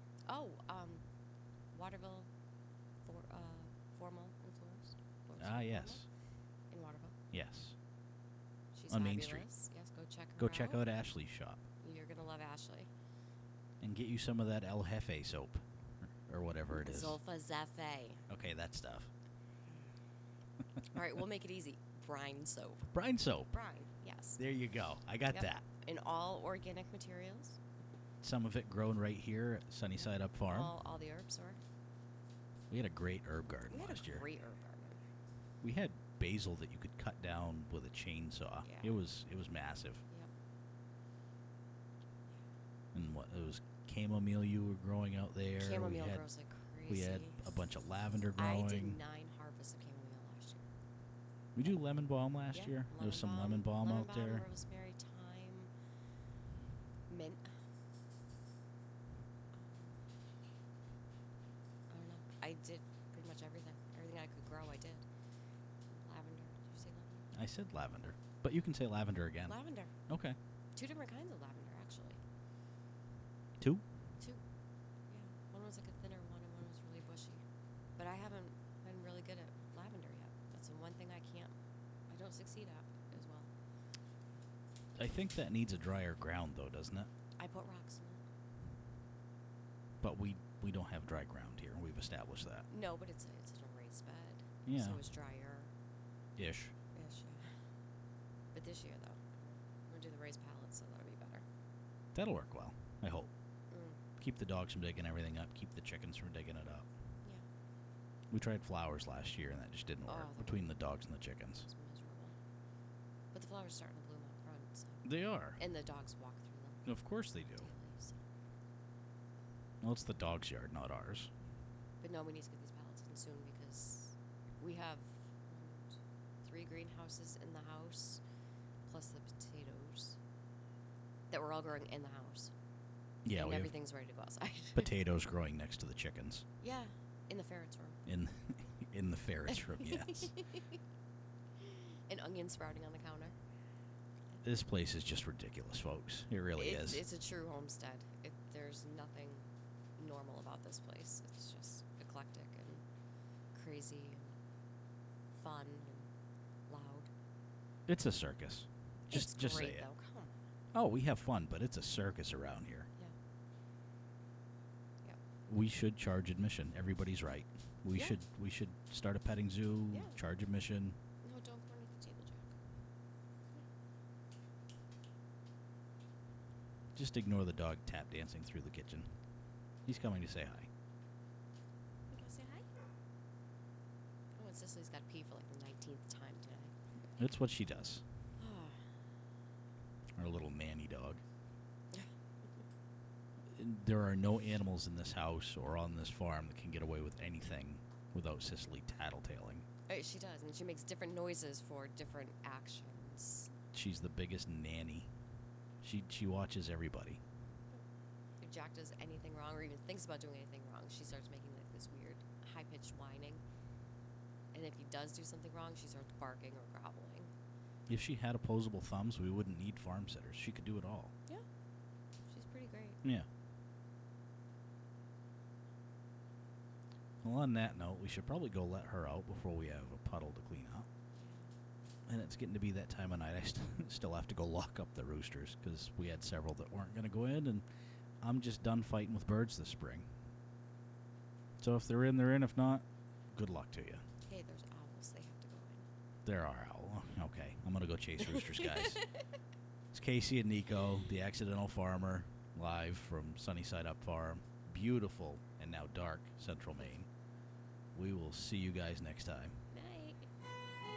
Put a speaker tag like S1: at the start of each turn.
S1: Oh, um, Waterville, for, uh, formal and florist. florist
S2: Ah
S1: and
S2: yes,
S1: formal In Waterville.
S2: yes.
S1: She's
S2: On Main
S1: fabulous.
S2: Street.
S1: Yes, go check her
S2: Go
S1: out.
S2: check out Ashley's shop
S1: You're gonna love Ashley.
S2: and get you some of that El Jefe soap or whatever it is.
S1: Zolfa Zefe.
S2: Okay, that stuff.
S1: All right, we'll make it easy. Brine soap.
S2: Brine soap.
S1: Brine, yes.
S2: There you go. I got
S1: Yep.
S2: that.
S1: In all organic materials.
S2: Some of it grown right here at Sunnyside Up Farm.
S1: All, all the herbs are.
S2: We had a great herb garden
S1: We had
S2: last
S1: a
S2: year.
S1: great herb garden.
S2: We had basil that you could cut down with a chainsaw.
S1: Yeah.
S2: It was it was massive.
S1: Yep.
S2: And what it was chamomile you were growing out there. We
S1: Chamomile
S2: had-
S1: grows like
S2: We
S1: crazy.
S2: had a bunch of lavender
S1: I
S2: growing.
S1: did nine harvests of chamomile last year.
S2: We do lemon balm last
S1: Yeah,
S2: year. there was some lemon balm
S1: lemon
S2: out there.
S1: Rosemary, thyme, mint. I don't know. I did pretty much everything. Everything I could grow, I did. Lavender. Did you say lavender?
S2: I said lavender, but you can say lavender again.
S1: Lavender.
S2: okay,
S1: Two different kinds of lavender, actually.
S2: two.
S1: Two. Yeah. One was like a thinner one, and one was really bushy. But I haven't been really good at lavender yet. That's the one thing I can't. I don't succeed at as well.
S2: I think that needs a drier ground though, doesn't it?
S1: I put rocks in it.
S2: But we we don't have dry ground here. We've established that.
S1: No, but it's a, it's in a raised bed.
S2: Yeah,
S1: So it's drier
S2: ish.
S1: ish, yeah. But this year, though, I'm going to do the raised palette, so that'll be better.
S2: That'll work well. I hope.
S1: Mm,
S2: Keep the dogs from digging everything up. Keep the chickens from digging it up.
S1: yeah,
S2: We tried flowers last year and that just didn't
S1: Oh,
S2: work
S1: that
S2: between the dogs and the chickens.
S1: it's miserable. But the flowers starting to bloom out front, so.
S2: They are.
S1: And the dogs walk through them
S2: Of course they do.
S1: daily, so.
S2: Well, it's the dog's yard, not ours.
S1: But no, we need to get these pallets in soon because we have one, two, three greenhouses in the house, plus the potatoes that were all growing in the house.
S2: Yeah,
S1: and
S2: we have
S1: everything's ready to go outside.
S2: potatoes growing next to the chickens
S1: yeah, in the ferret's room.
S2: in in the ferret's room. Yes,
S1: An onion sprouting on the counter.
S2: this place is just ridiculous, folks. It really
S1: It-
S2: is.
S1: It's a true homestead. It, there's nothing normal about this place. It's just eclectic and crazy and fun and loud.
S2: It's a circus. Just
S1: it's
S2: just
S1: great,
S2: say it.
S1: though. Come on.
S2: Oh, we have fun, but it's a circus around here.
S1: Yeah. Yep.
S2: We should charge admission. Everybody's right. We
S1: Yeah.
S2: should we should start a petting zoo,
S1: Yeah.
S2: charge admission.
S1: No, don't corner the table, Jack.
S2: Just ignore the dog tap dancing through the kitchen. He's coming to say hi.
S1: You want to say hi? Oh, and Cicely's got pee for like the 19th time today.
S2: That's what she does.
S1: Oh,
S2: Our little nanny dog. there are no animals in this house or on this farm that can get away with anything without Cicely tattletaling.
S1: Uh, she does, and she makes different noises for different actions.
S2: She's the biggest nanny. She she watches everybody.
S1: If Jack does anything wrong or even thinks about doing anything wrong, she starts making like this weird high pitched whining. And if he does do something wrong, she starts barking or groveling.
S2: If she had opposable thumbs, we wouldn't need farm sitters. She could do it all.
S1: She's pretty great.
S2: Yeah. Well, on that note, we should probably go let her out before we have a puddle to clean up. And it's getting to be that time of night. I st- still have to go lock up the roosters because we had several that weren't going to go in, and I'm just done fighting with birds this spring. So if they're in, they're in. If not, good luck to you.
S1: Hey, there's owls. They have to go in.
S2: There are owl. Okay, I'm gonna go chase roosters, guys. It's Casey and Nico, the accidental farmer, live from Sunnyside Up Farm, beautiful and now dark Central Maine. We will see you guys next time.